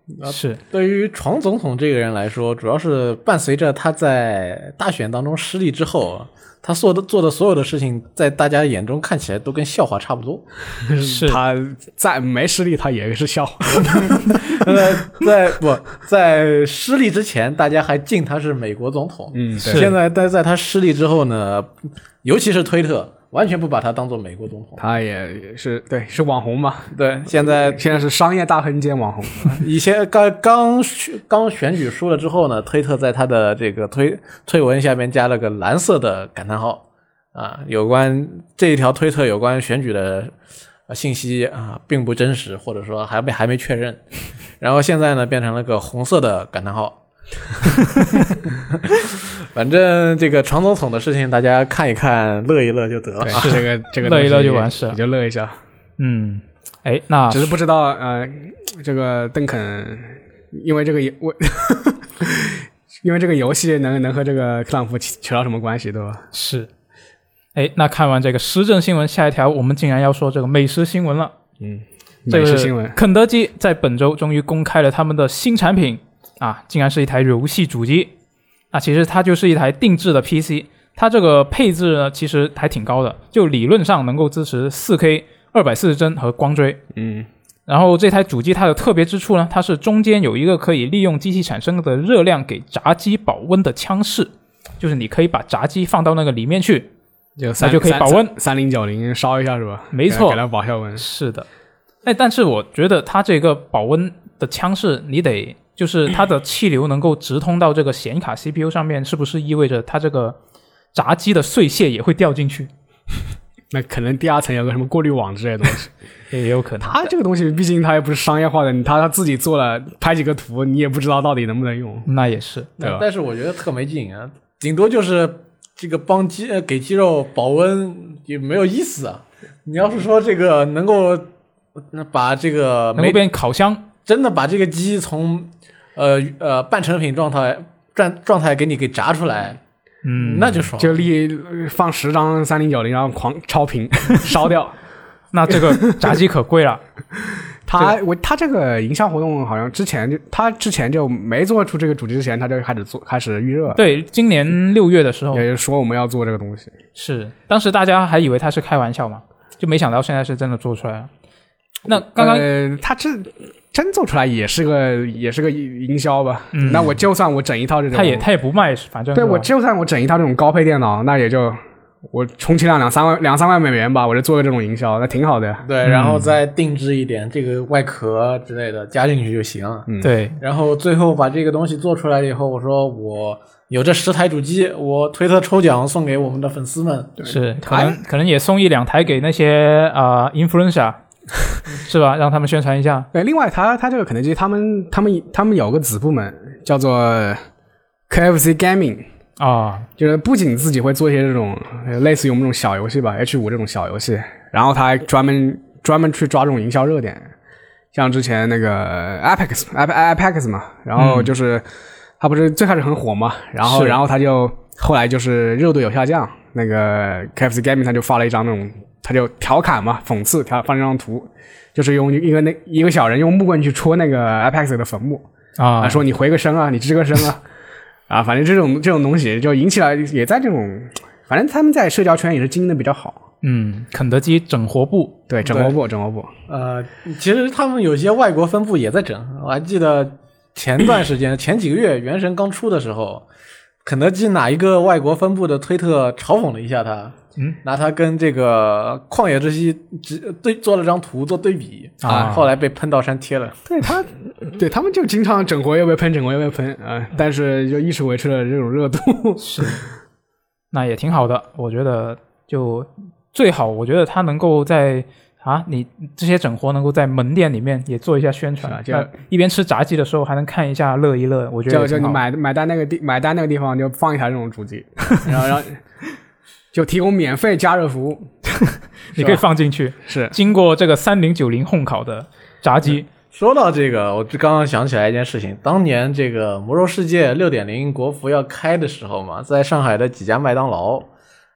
是对于床总统这个人来说，主要是伴随着他在大选当中失利之后，他做的做的所有的事情，在大家眼中看起来都跟笑话差不 多。是他再没实力，他也是笑话。呃，在不在失利之前，大家还敬他是美国总统。嗯， 是现在但在他失利之后呢，尤其是推特，完全不把他当做美国总统。他也是对，是网红嘛？对，现在现在是商业大亨兼网 红。以前刚刚选刚选举输了之后呢，推特在他的这个推推文下面加了个蓝色的感叹号啊，有关这一条推特有关选举的呃信息啊，并不真实，或者说还没还没确认。然后现在呢，变成了个红色的感叹号。 反正这个常总统的事情，大家看一看，乐一乐就得了对啊。， 这个这个乐一乐东西就完事了你就乐一下。嗯，哎，那只是不知道呃，这个邓肯因为这个游我。 因为这个游戏能能和这个特朗普起扯到什么关系，对吧？是哎，那看完这个时政新闻，下一条我们竟然要说这个美食新闻了。美食新闻这，个肯德基在本周终于公开了他们的新产品啊，竟然是一台游戏主机啊，其实它就是一台定制的 PC，它这个配置呢其实还挺高的，就理论上能够支持 4K 二百四十帧和光追。嗯，然后这台主机它的特别之处呢，它是中间有一个可以利用机器产生的热量给炸鸡保温的枪式，就是你可以把炸鸡放到那个里面去。就三那就可以保温三零九零烧一下是吧？没错给它给它保下温。是的，哎，但是我觉得它这个保温的枪式，你得就是它的气流能够直通到这个显卡 CPU 上面，是不是意味着它这个炸鸡的碎屑也会掉进去？那可能第二层有个什么过滤网之类的 东西。也有可能。它这个东西毕竟它又不是商业化的，它它自己做了拍几个图，你也不知道到底能不能用。那也是，对吧但是我觉得特没劲啊，顶多就是这个帮肌呃给肌肉保温也没有意思啊。你要是说这个能够呃把这个能够没变烤箱，真的把这个鸡从呃呃半成品状态状状态给你给炸出来，嗯，那就爽。就立放十张三零九零，然后狂超频 烧掉。那这个炸鸡可贵了。 它我它这个营销活动好像之前就它之前就没做出这个主机之前，它就开始做开始预热，对，哦今年六月的时候也就是说我们要做这个东西。是，当时大家还以为他是开玩笑嘛，就没想到现在是真的做出来了。那刚刚、呃，它这真做出来也是个也是个营销吧？嗯那我就算我整一套这种，他也他也不卖，反正对吧我就算我整一套这种高配电脑，那也就我充其量两三万两三万美元吧，我就做个这种营销，那挺好的呀。对，然嗯后再定制一点这个外壳之类的加进去就行了。对然后最后把这个东西做出来以后，我说我有这十台主机，我推特抽奖送给我们的粉丝们。是可能可能也送一两台给那些啊、呃 influencer 是吧，让他们宣传一下。呃对，另外它它这个肯德基，他们他们他们有个子部门叫做 KFC Gaming，啊、就是不仅自己会做一些这种呃类似于我们这种小游戏吧，H 五这种小游戏，然后他还专门专门去抓这种营销热点。像之前那个 Apex Ape- Apex 嘛，然后就是它不是最开始很火嘛，然后是然后它就后来就是热度有下降，那个 KFC Gaming 他就发了一张那种，他就调侃嘛，讽刺调放了一张图，就是用一个那一个小人用木棍去戳那个 Apex 的坟墓，啊啊，，说你回个声啊，你吱个声啊，啊，反正这种这种东西就引起了，也在这种，反正他们在社交圈也是经营的比较好，嗯，肯德基整活部对，整活部，整活部，呃，其实他们有些外国分部也在整，我还记得前段时间前几个月《原神》刚出的时候，肯德基哪一个外国分部的推特嘲讽了一下他，嗯，拿他跟这个《旷野之息》直对做了张图做对比啊后来被喷到删帖了。对他，对他们就经常整活又被喷，整活又被喷啊，但是就一直维持了这种热度，是，那也挺好的，我觉得就最好，我觉得他能够在。啊，你这些整活能够在门店里面也做一下宣传，是啊那就一边吃炸鸡的时候还能看一下乐一乐，我觉得就也就挺你好买买单那个地买单那个地方就放一台这种主 机，然后然后就提供免费加热服务，你可以放进去。是经过这个三零九零烘烤的炸鸡，说到这个，我就刚刚想起来一件事情，当年这个《魔兽世界》六点零国服要开的时候嘛，在上海的几家麦当劳，